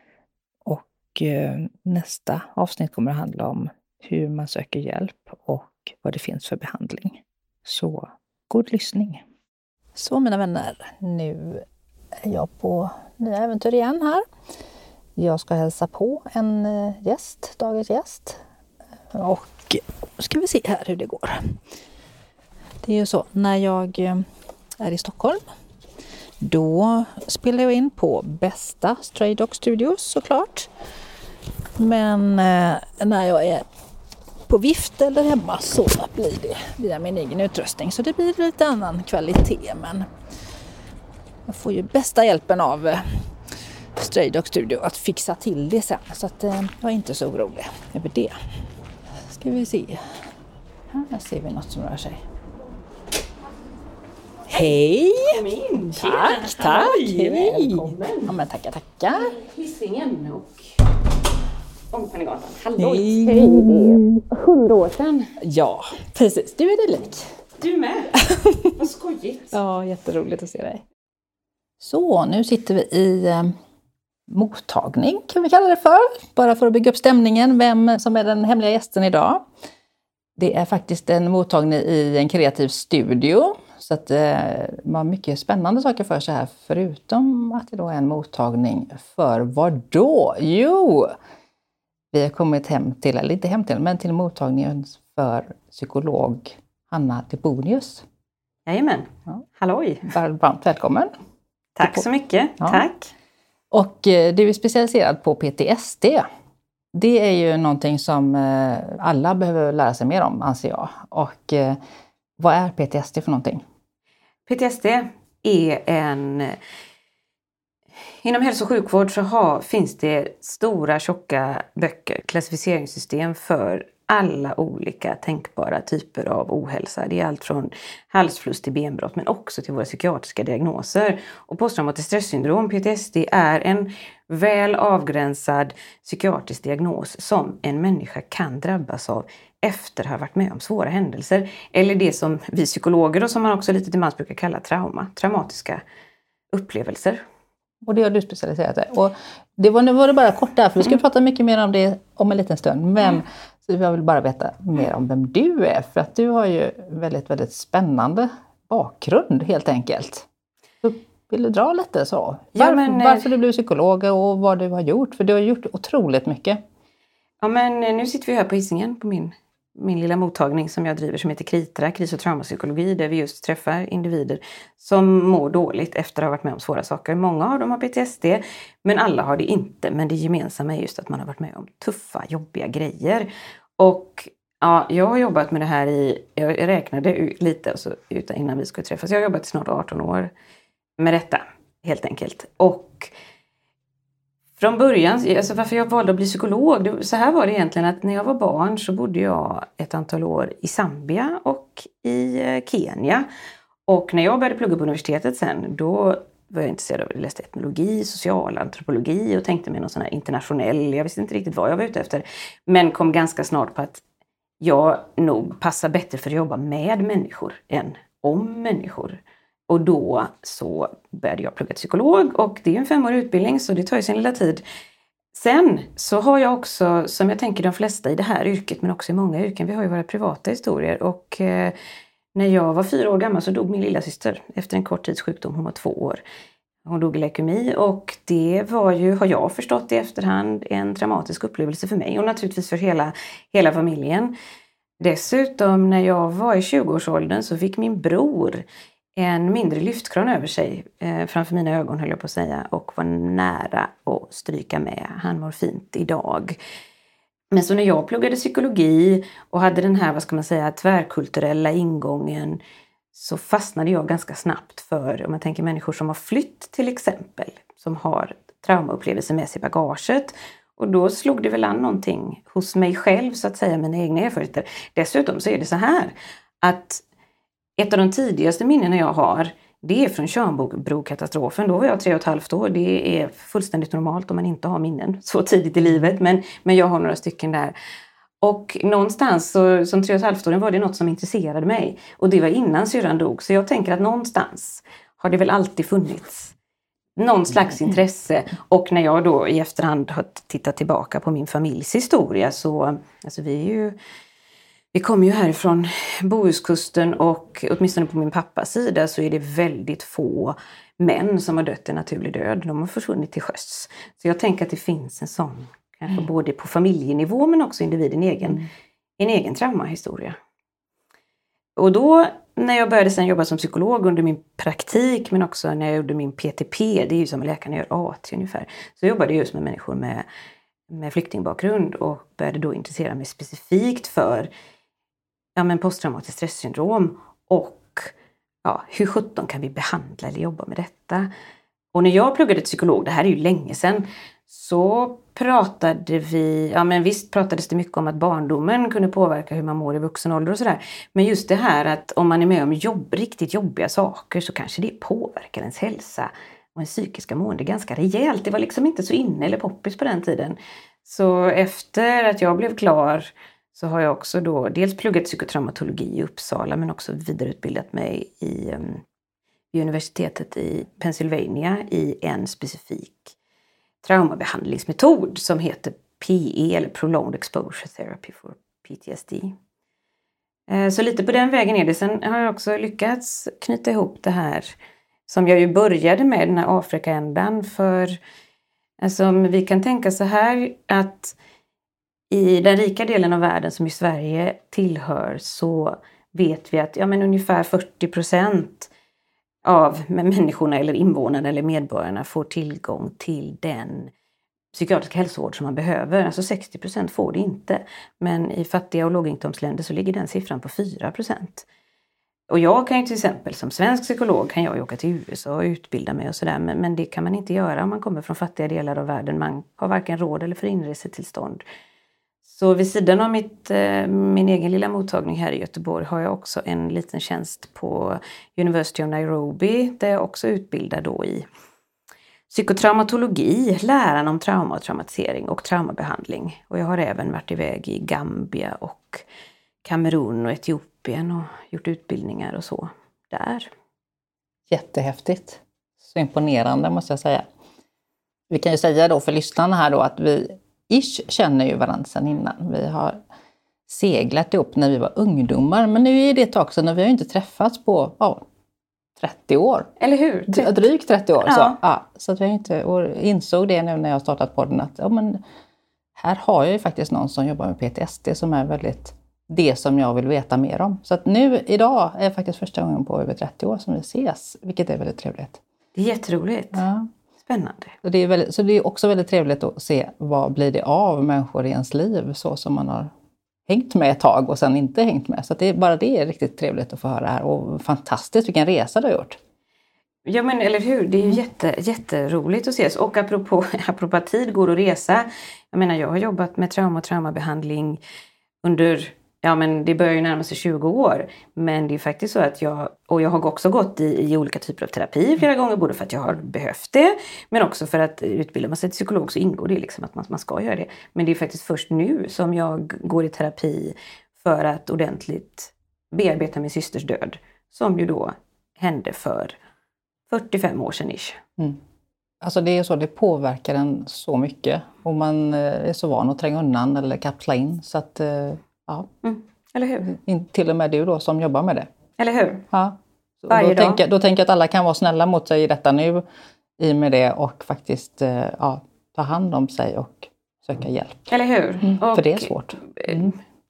och eh, nästa avsnitt kommer att handla om hur man söker hjälp och vad det finns för behandling. Så god lyssning! Så mina vänner, nu är jag på nya äventyr igen här. Jag ska hälsa på en eh, gäst, dagens gäst. Och ska vi se här hur det går. Det är ju så, när jag eh, är i Stockholm då spelar jag in på bästa Stray Dog Studios såklart. Men eh, när jag är på vift eller hemma så blir det via min egen utrustning. Så det blir lite annan kvalitet men jag får ju bästa hjälpen av eh, Stray Studio att fixa till det sen. Så att jag är inte så orolig över det. Ska vi se. Här ser vi något som rör sig. Hej! Kom in! Tack, tack! Hej! Ja, men tackar, tackar! Hisingen och Ångpannegatan. Hallå! Hej. Hej! Det hundra år sedan. Ja, precis. Du är dig lik. Du med! Vad skojigt! Ja, jätteroligt att se dig. Så, nu sitter vi i eh, mottagning, kan vi kalla det för. Bara för att bygga upp stämningen, vem som är den hemliga gästen idag. Det är faktiskt en mottagning i en kreativ studio. Så att eh, man har mycket spännande saker för sig här, förutom att det då är en mottagning för vad då? Jo, vi har kommit hem till, eller inte hem till, men till mottagningen för psykolog Hanna Debonius. Jajamän! Ja. Halloj! Varmt välkommen! Tack så mycket! Ja. Tack! Och eh, du är specialiserad på PTSD. Det är ju någonting som eh, alla behöver lära sig mer om, anser jag. Och eh, vad är PTSD för någonting? PTSD är en... Inom hälso och sjukvård så har, finns det stora tjocka böcker, klassificeringssystem för alla olika tänkbara typer av ohälsa. Det är allt från halsfluss till benbrott men också till våra psykiatriska diagnoser. Och posttraumatiskt stresssyndrom, PTSD, är en väl avgränsad psykiatrisk diagnos som en människa kan drabbas av efter att ha varit med om svåra händelser. Eller det som vi psykologer och som man också lite till mans brukar kalla trauma, traumatiska upplevelser. Och det har du specialiserat dig Och det var, Nu var det bara kort där, för vi ska prata mycket mer om det om en liten stund. Men så jag vill bara veta mer om vem du är, för att du har ju väldigt, väldigt spännande bakgrund helt enkelt. Så vill du dra lite så? Ja, Var, men, eh, varför du blev psykolog och vad du har gjort? För du har gjort otroligt mycket. Ja, men eh, nu sitter vi här på Hisingen på min, min lilla mottagning som jag driver som heter Kritra, kris och traumapsykologi, där vi just träffar individer som mår dåligt efter att ha varit med om svåra saker. Många av dem har PTSD, men alla har det inte. Men det gemensamma är just att man har varit med om tuffa, jobbiga grejer. Och ja, jag har jobbat med det här i, jag räknade lite alltså, innan vi skulle träffas, jag har jobbat i snart 18 år med detta helt enkelt. Och från början, alltså varför jag valde att bli psykolog, så här var det egentligen att när jag var barn så bodde jag ett antal år i Zambia och i eh, Kenya. Och när jag började plugga på universitetet sen, då var jag intresserad av, jag läste etnologi, socialantropologi och tänkte mig någon sån här internationell, jag visste inte riktigt vad jag var ute efter. Men kom ganska snart på att jag nog passar bättre för att jobba med människor än om människor. Och då så började jag plugga till psykolog och det är en femårig utbildning så det tar ju sin lilla tid. Sen så har jag också, som jag tänker de flesta i det här yrket men också i många yrken, vi har ju våra privata historier och eh, när jag var fyra år gammal så dog min lilla syster efter en kort tids sjukdom, hon var två år. Hon dog i leukemi och det var ju, har jag förstått i efterhand, en traumatisk upplevelse för mig och naturligtvis för hela, hela familjen. Dessutom när jag var i 20-årsåldern så fick min bror en mindre lyftkran över sig eh, framför mina ögon höll jag på att säga och var nära att stryka med. Han mår fint idag. Men så när jag pluggade psykologi och hade den här, vad ska man säga, tvärkulturella ingången så fastnade jag ganska snabbt för, om man tänker människor som har flytt till exempel, som har traumaupplevelser med sig i bagaget. Och då slog det väl an någonting hos mig själv, så att säga, mina egna erfarenheter. Dessutom så är det så här att ett av de tidigaste minnena jag har det är från Tjörnbrokatastrofen. Då var jag tre och ett halvt år. Det är fullständigt normalt om man inte har minnen så tidigt i livet. Men, men jag har några stycken där. Och någonstans så, som tre och ett halvt år var det något som intresserade mig. Och det var innan syrran dog. Så jag tänker att någonstans har det väl alltid funnits någon slags intresse. Och när jag då i efterhand har tittat tillbaka på min familjs historia så, alltså vi är ju vi kommer ju härifrån Bohuskusten och åtminstone på min pappas sida så är det väldigt få män som har dött en naturlig död. De har försvunnit till sjöss. Så jag tänker att det finns en sån, kanske mm. både på familjenivå men också individen egen, mm. en egen traumahistoria. Och då när jag började sen jobba som psykolog under min praktik men också när jag gjorde min PTP, det är ju som läkaren gör AT ungefär, så jobbade jag just med människor med, med flyktingbakgrund och började då intressera mig specifikt för ja, men posttraumatiskt stressyndrom och ja, hur sjutton kan vi behandla eller jobba med detta? Och när jag pluggade psykolog, det här är ju länge sedan, så pratade vi, ja men visst pratades det mycket om att barndomen kunde påverka hur man mår i vuxen ålder och sådär. Men just det här att om man är med om jobb, riktigt jobbiga saker så kanske det påverkar ens hälsa och ens psykiska mående ganska rejält. Det var liksom inte så inne eller poppis på den tiden. Så efter att jag blev klar så har jag också då dels pluggat psykotraumatologi i Uppsala men också vidareutbildat mig i, um, vid universitetet i Pennsylvania i en specifik traumabehandlingsmetod som heter PE eller Prolonged Exposure Therapy for PTSD. Eh, så lite på den vägen är det. Sen har jag också lyckats knyta ihop det här som jag ju började med, den här Afrikaändan. För alltså, vi kan tänka så här att i den rika delen av världen som i Sverige tillhör så vet vi att ja, men ungefär 40 procent av människorna eller invånarna eller medborgarna får tillgång till den psykiatriska hälsovård som man behöver. Alltså 60 procent får det inte. Men i fattiga och låginkomstländer så ligger den siffran på 4 procent. Och jag kan ju till exempel som svensk psykolog kan jag ju åka till USA och utbilda mig och sådär men, men det kan man inte göra om man kommer från fattiga delar av världen. Man har varken råd eller för inresetillstånd. Så vid sidan av mitt, eh, min egen lilla mottagning här i Göteborg har jag också en liten tjänst på University of Nairobi där jag också utbildar då i psykotraumatologi, läran om trauma och traumatisering och traumabehandling. Och jag har även varit iväg i Gambia och Kamerun och Etiopien och gjort utbildningar och så där. Jättehäftigt! Så imponerande måste jag säga. Vi kan ju säga då för lyssnarna här då att vi ish känner ju varandra sedan innan. Vi har seglat ihop när vi var ungdomar, men nu är det ett tag sedan och vi har inte träffats på ja, 30 år. Eller hur? Drygt 30 år. Ja. Så, ja, så att vi inte, och insåg det nu när jag startat podden att ja, men, här har jag ju faktiskt någon som jobbar med PTSD som är väldigt det som jag vill veta mer om. Så att nu idag är faktiskt första gången på över 30 år som vi ses, vilket är väldigt trevligt. Det är jätteroligt. Ja. Spännande. Så det, är väldigt, så det är också väldigt trevligt att se vad blir det av människor i ens liv så som man har hängt med ett tag och sen inte hängt med. Så det är, bara det är riktigt trevligt att få höra här och fantastiskt vilken resa du har gjort. Ja men eller hur, det är ju Mm. jätte, jätteroligt att ses. Och apropå, apropå att tid går att resa. Jag menar jag har jobbat med trauma och traumabehandling under, ja men det börjar ju närma sig 20 år. Men det är faktiskt så att jag, och jag har också gått i, i olika typer av terapi flera gånger. Både för att jag har behövt det, men också för att utbilda man sig till psykolog så ingår det liksom att man, man ska göra det. Men det är faktiskt först nu som jag går i terapi för att ordentligt bearbeta min systers död. Som ju då hände för 45 år sedan ish. Mm. Alltså det är så, det påverkar en så mycket och man eh, är så van att tränga undan eller kapsla in så att eh, ja, Mm. Eller hur? in- till och med du då som jobbar med det. Eller hur? Ja. Så Varje då, dag. tänker, då tänker jag att alla kan vara snälla mot sig i detta nu i och med det och faktiskt eh, ja, ta hand om sig och söka hjälp. Eller hur? Mm. För det är svårt. eh,